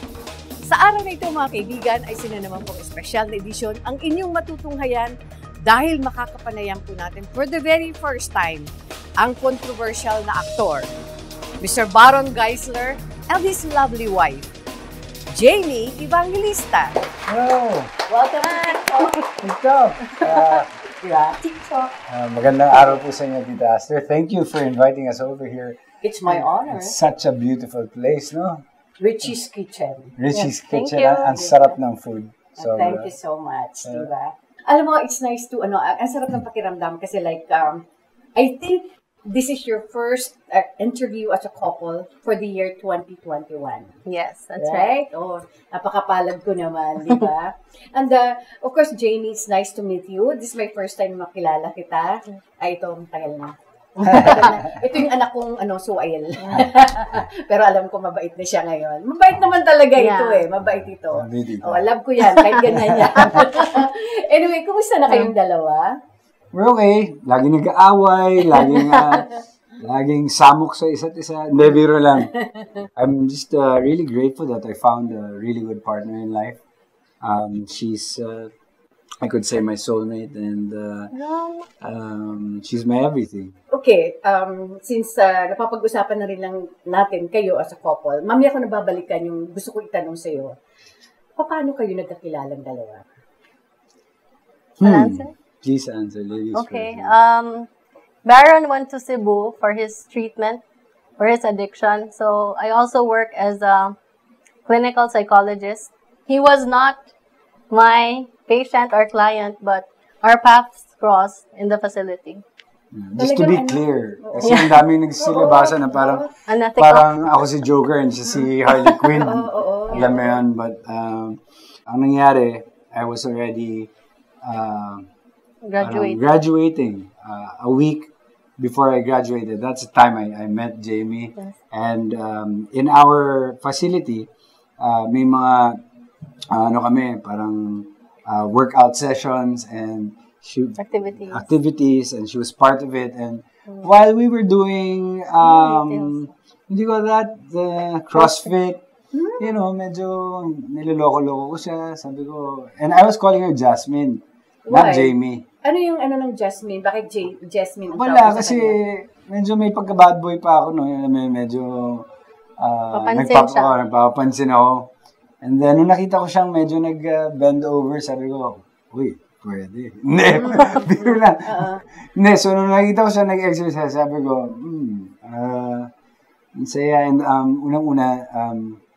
Sa araw na ito mga kaibigan ay sina naman pong special na edisyon ang inyong matutunghayan dahil makakapanayan po natin for the very first time ang controversial na aktor, Mr. Baron Geisler and his lovely wife, Jamie Evangelista. Hello! Welcome to TikTok! TikTok! Uh, Yeah, TikTok. uh, magandang araw po sa inyo, Tita Aster. Thank you for inviting us over here. It's my honor. It's such a beautiful place, no? Richie's Kitchen. Richie's thank Kitchen. you. Ang, ang sarap ng food. So, Thank you so much, uh, diba? Alam mo, it's nice to, ano, ang sarap ng pakiramdam kasi like, um, I think this is your first uh, interview as a couple for the year 2021. Yes, that's right. right? Oh, napakapalag ko naman, di ba? And uh, of course, Jamie, it's nice to meet you. This is my first time makilala kita. Ay, ito, ang tagal na. Ito yung anak kong ano, suail. Pero alam ko mabait na siya ngayon. Mabait naman talaga ito Yeah. eh. Mabait ito. Mabait ito. Oh, alam ko yan. Kahit ganyan yan. anyway, kumusta na kayong dalawa? We're okay. Laging nag-aaway, laging, uh, laging samok sa isa't isa. Hindi, biro lang. I'm just uh, really grateful that I found a really good partner in life. Um, she's, uh, I could say my soulmate and uh, um, she's my everything. Okay, um, since uh, napapag-usapan na rin lang natin kayo as a couple, mamaya ko nababalikan yung gusto ko itanong sa iyo. Paano kayo nagkakilalang dalawa? I'll answer. Please answer, ladies Okay. first. Um, Baron went to Cebu for his treatment for his addiction. So I also work as a clinical psychologist. He was not my patient or client, but our paths crossed in the facility. Just to be clear, kasi ang daming nagsilabasa na parang Unethical. parang ako si Joker and siya si Harley Quinn. oo. Alam mo yun, but um, ang nangyari, I was already uh, graduate. parang graduating uh, a week before I graduated. That's the time I, I met Jamie. Yes. And um, in our facility, uh, may mga uh, ano kami, parang uh, workout sessions and she, activities. activities and she was part of it. And while we were doing, um, hindi ko that, the CrossFit, you know, medyo niloloko-loko ko siya. Sabi ko, and I was calling her Jasmine, Why? not Jamie. Ano yung ano ng Jasmine? Bakit J- Jasmine ang Wala, kasi kanya? medyo may pagka-bad boy pa ako, no? Yun, may medyo, uh, Papansin nagpap- siya. oh, nagpapansin ako. And then, nung nakita ko siyang medyo nag-bend over, sabi ko, uy, pwede. Hindi, biro lang. Hindi, so nung nakita ko siya nag-exercise, sabi ko, hmm, uh, ang saya. And um, unang-una, um,